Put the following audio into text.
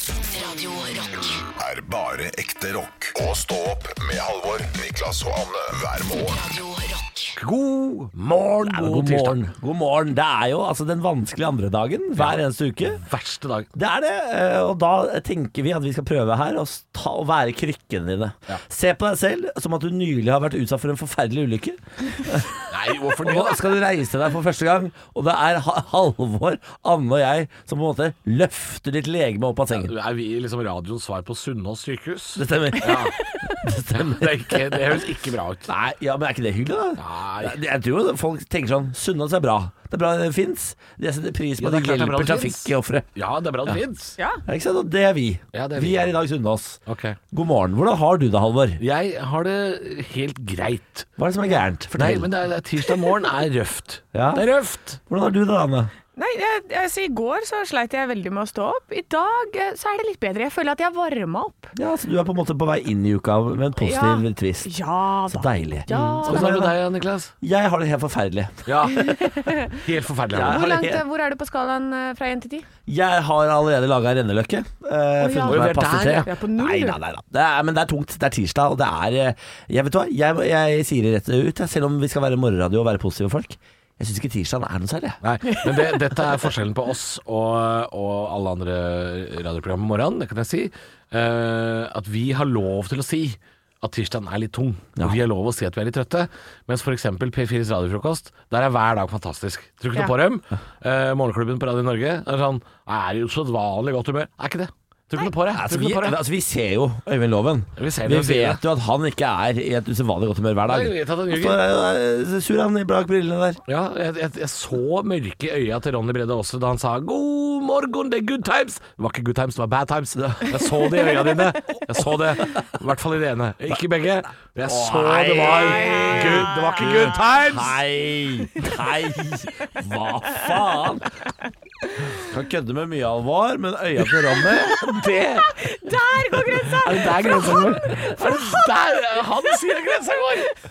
Radio Rock. Er bare ekte rock. Og stå opp med Halvor, Niklas og Anne hver morgen. Radio Rock. God morgen, Ja, men god morgen. God morgen. Det er jo altså den vanskelige andre dagen hver eneste uke. Verste dag. Det er det, eh, og da tenker vi at vi skal prøve her å, s- ta, å være krykkene dine. Se på deg selv som at du nylig har vært utsatt for en forferdelig ulykke. Nei, hvorfor det? Og da? skal du reise deg for første gang, og det er Ha- Halvor, Anne og jeg som på en måte løfter ditt legeme opp av sengen. Er vi liksom radioens svar på Sunnaas sykehus? Det stemmer. Ja, Det stemmer. det, er ikke, det høres ikke bra ut. Nei, ja, men er ikke det hyggelig, da? Nei. Det- Jeg tror jo folk tenker sånn Sunnaas er bra. Det er bra det fins. Jeg setter pris på Ja, at det det er klart det er bra hjelper det finnes. trafikkofre. Ja, det er bra det fins. Ja. Ja, Ikke sant? Og det er vi. Ja, det er vi. vi. er i dag Sunnaas. Ok. God morgen. Hvordan har du det, Halvor? Jeg har det helt greit. Hva er det som er gærent? Nei, Fortell. men det er, det er tirsdag morgen er røft. Ja. Det er røft. Hvordan har du det, Anne? Nei, jeg, altså, I går så sleit jeg veldig med å stå opp. I dag eh, så er det litt bedre. Jeg føler at jeg varma opp. Ja, så Du er på en måte på vei inn i uka med en positiv Ja. twist. Ja Så da. deilig. Ja. Hvordan er det med deg, Niklas? Jeg har det helt forferdelig. Ja. Helt forferdelig. Ja. Ja. har Hvor, det langt, helt- hvor er du på skalaen eh, fra 1 til 10? Jeg har allerede laga renneløkke. Uh, ja. funnet Oi, vi er meg passe der, tre. ja. Vi er på null, Nei, du. nei, nei, nei. Det er, men det er tungt. Det er tirsdag, og det er eh, Jeg vet du hva, jeg, jeg sier det rett ut, jeg, selv om vi skal være morgenradio og være positive folk. Jeg syns ikke tirsdagen er noe særlig. jeg. Nei, men det, dette er forskjellen på oss og, og alle andre radioprogram om morgenen, det kan jeg si. Eh, at vi har lov til å si at tirsdagen er litt tung. Ja. Og vi har lov å si at vi er litt trøtte. Mens f.eks. P4s radiofrokost, der er hver dag fantastisk. Tror Ja. ikke noe på dem. Eh, morgenklubben på Radio Norge er sånn Er jo så vanlig godt humør. Er ikke det. Tror ikke noe på det. Altså, Tror vi, ikke noe på det. altså, vi ser jo Øyvind Loven. Vi ser det, vi vi ser vet jo at han ikke er i et usedvanlig godt humør hver dag. Nei, vi vet at han ljuger. står der og er sur han i bak brillene der. Ja, jeg, jeg, jeg så mørke i øya til Ronny Brede Aase da han sa 'God morgen, det er good times'. Det var ikke good times, det var bad times. Jeg så det i øya dine. Jeg så det. I hvert fall i det ene. Ikke i begge. Jeg så det var good. Det var ikke good times. Nei, nei, hva faen? Kan kødde med mye alvor, men øya til Ronny Det Der går grensa! er det der grensa går. Er det der han sier grensa går?